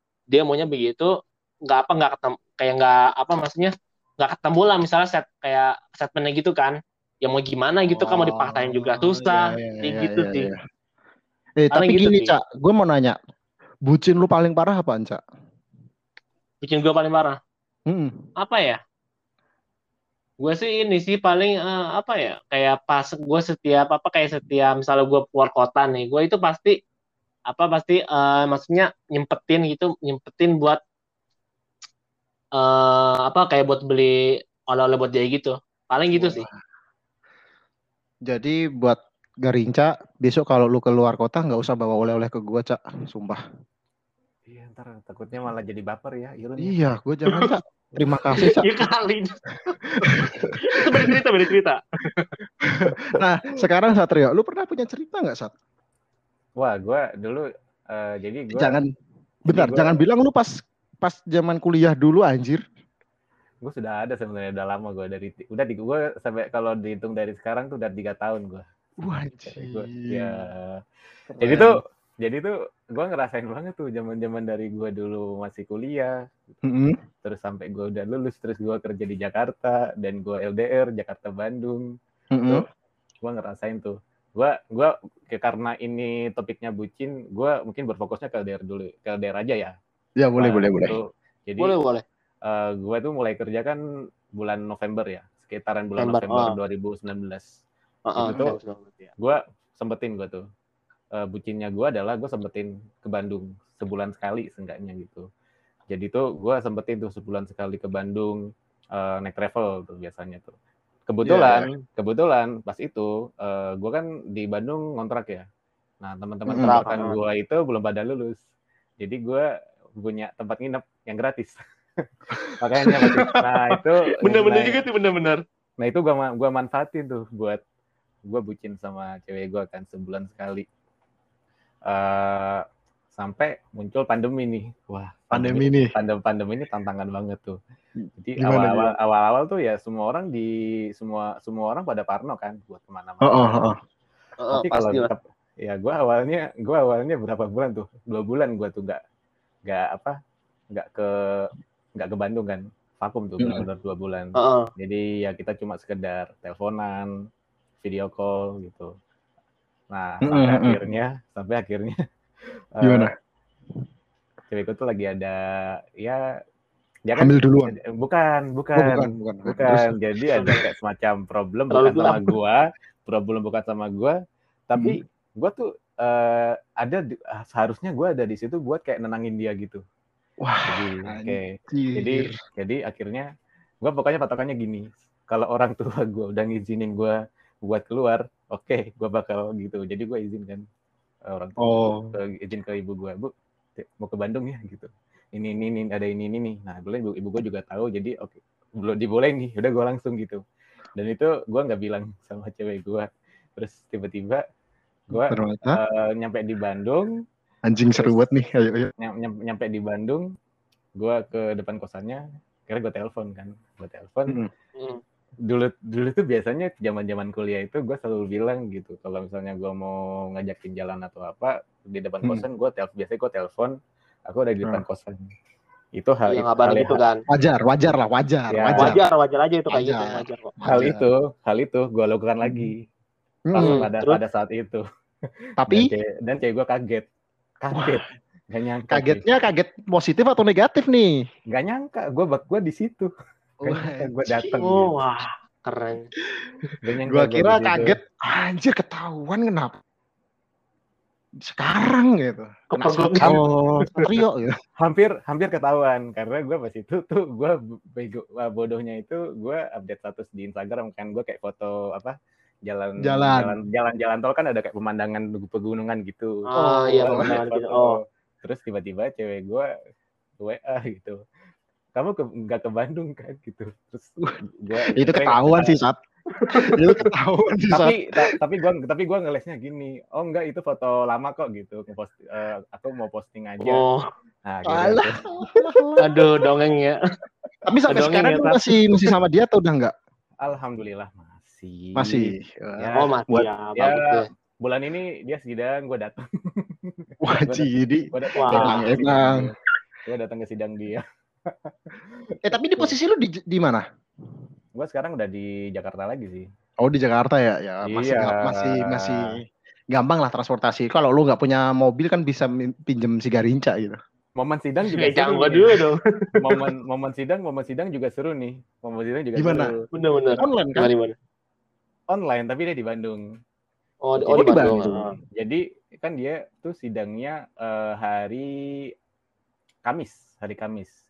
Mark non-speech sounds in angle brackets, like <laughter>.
dia maunya begitu nggak apa nggak ketemu kayak nggak apa maksudnya nggak ketemu lah misalnya set kayak statementnya gitu kan. Ya mau gimana gitu kan mau dipaksain juga susah Oh, iya, iya, kayak iya, gitu iya, sih. iya. Eh, Paling tapi gitu gini, sih. Cak. Gue mau nanya. Bucin lu paling parah apaan, Cak? bikin gue paling parah Hmm. apa ya? Gue sih ini sih paling eh, apa ya? Kayak pas gue setiap apa kayak setiap misalnya gue keluar kota nih, gue itu pasti apa pasti eh, maksudnya nyempetin gitu, nyempetin buat eh apa kayak buat beli oleh-oleh buat dia gitu. Paling gitu sih. Jadi buat Garinca, besok kalau lu keluar kota nggak usah bawa oleh-oleh ke gua, Cak. Sumpah. Iya, ntar takutnya malah jadi baper ya, Irun. ya. Iya, gue jangan, Cak. Terima kasih, Cak. <laughs> Ya kali. itu beda cerita, beda cerita. <laughs> Nah, sekarang Satrio, lu pernah punya cerita nggak, Sat? Wah, gua dulu eh, jadi gua Jangan, bentar, gua- jangan bilang lu pas pas zaman kuliah dulu, anjir. gue sudah ada sebenarnya udah lama gue dari udah di gue sampai kalau dihitung dari sekarang tuh udah tiga tahun gue Wajib. Ya jadi tuh jadi tuh gue ngerasain banget tuh zaman zaman dari gue dulu masih kuliah Mm-mm. terus sampai gue udah lulus terus gue kerja di Jakarta dan gue LDR Jakarta Bandung Mm-mm. gue ngerasain tuh gue gua karena ini topiknya bucin gue mungkin berfokusnya ke LDR dulu ke LDR aja ya Ya, boleh, Nah, boleh, boleh. itu- jadi Boleh, boleh. eh gue tuh mulai kerja kan bulan November ya, sekitaran bulan November, November oh. 2019. Heeh, Itu tuh- betul, betul. Gue sempetin gue tuh uh, bucinnya gue adalah gue sempetin ke Bandung sebulan sekali seenggaknya gitu jadi tuh gue sempetin tuh sebulan sekali ke Bandung uh, naik travel tuh biasanya tuh kebetulan yeah. Iya. kebetulan pas itu uh, gue kan di Bandung ngontrak ya nah teman-teman mm -hmm. gue itu belum pada lulus jadi gue punya tempat nginep yang gratis <laughs> makanya nah itu benar-benar nah, juga tuh benar-benar nah itu gue gua manfaatin tuh buat gue bucin sama cewek gue kan sebulan sekali. Uh, sampai muncul pandemi nih. Wah pandemi, pandemi nih. pandemi pandemi ini tantangan banget tuh. Jadi awal-awal awal-awal tuh ya semua orang di semua semua orang pada parno kan buat ke mana-mana. Oh, oh, oh. tapi kalau tetap ya gue awalnya gue awalnya berapa bulan tuh? Dua bulan gue tuh nggak nggak apa nggak ke nggak ke Bandung kan vakum tuh benar-benar dua bulan. Uh -uh. jadi ya kita cuma sekedar teleponan video call gitu nah sampai mm -hmm. akhirnya sampai akhirnya <laughs> gimana uh, cewekku tuh lagi ada ya dia kan ambil duluan bukan bukan oh, bukan bukan, bukan. <laughs> jadi ada kayak semacam problem bukan sama gua problem bukan sama gua tapi hmm. gua tuh uh, ada seharusnya gua ada di situ buat kayak nenangin dia gitu Wah, jadi oke. Okay. Jadi jadi akhirnya gue pokoknya patokannya gini. Kalau orang tua gue udah ngizinin gue buat keluar, oke, okay, gue bakal gitu. Jadi gue izinkan eh, orang tua oh. ke, izin ke ibu gue, bu mau ke Bandung ya gitu. Ini ini, ini ada ini ini nih. Nah, boleh ibu, ibu gue juga tahu. Jadi oke, okay, belum dibolehin nih. Udah gue langsung gitu. Dan itu gue nggak bilang <laughs> sama cewek gue. Terus tiba-tiba gue uh, nyampe di Bandung, Anjing seru banget nih. Ayo, ayo. Nyampe, nyampe di Bandung, gue ke depan kosannya, kira gue telepon kan, gue telepon. Mm. Dulu dulu tuh biasanya zaman zaman kuliah itu gue selalu bilang gitu, kalau misalnya gue mau ngajakin jalan atau apa di depan mm. kosan, gue telepon biasanya gue telepon, aku udah di depan mm. kosan. Itu hal yang itu, gitu kan. Wajar, wajar lah, wajar. Ya, wajar. wajar, wajar aja itu kayak gitu. Wajar Hal itu, hal itu gue lakukan lagi. Hmm. pada pada saat itu. Tapi dan cewek gue kaget Kaget. Gak nyangka. Kagetnya sih. kaget positif atau negatif nih? Gak nyangka. Gue gue di situ. Gue datang. Oh, wah, keren. Gue kira kaget. Anjir ketahuan kenapa? sekarang gitu. Oh, trio gitu. Hampir hampir ketahuan karena gue pas itu tuh gue bego bodohnya itu gue update status di Instagram kan gue kayak foto apa jalan jalan jalan jalan, jalan tol kan ada kayak pemandangan pegunungan gitu. Oh, oh iya pemandangan gitu. Oh. Terus tiba-tiba cewek gue WA gitu. Kamu ke nggak ke Bandung kan gitu. Terus gua itu ketahuan sih saat <laughs> itu ketahuan sih tapi ta tapi gua tapi gua ngelesnya gini oh enggak itu foto lama kok gitu post uh, aku mau posting aja oh. nah gitu. <laughs> aduh dongeng ya tapi sampai dongeng sekarang ya, masih masih sama dia atau udah enggak alhamdulillah masih. Masih. Ya, oh masih buat, ya, ya bagus. Bulan ini dia sidang, gue datang. Wah, <laughs> jadi. Gue. Emang. Gue datang ke sidang dia. Eh tapi di posisi lu di di mana? Gue sekarang udah di Jakarta lagi sih. Oh di Jakarta ya, ya masih iya. masih masih gampang lah transportasi. Kalau lu nggak punya mobil kan bisa pinjem si Garinca gitu momen sidang juga <laughs> ya, seru. dulu dong. <laughs> momen momen sidang, momen sidang juga seru nih. Momen sidang juga Gimana? seru. Benar-benar. Online kan? Gimana? Online, tapi dia di Bandung. Oh, di, oh, di Bandung. Bandung. Jadi kan dia tuh sidangnya uh, hari Kamis, hari Kamis.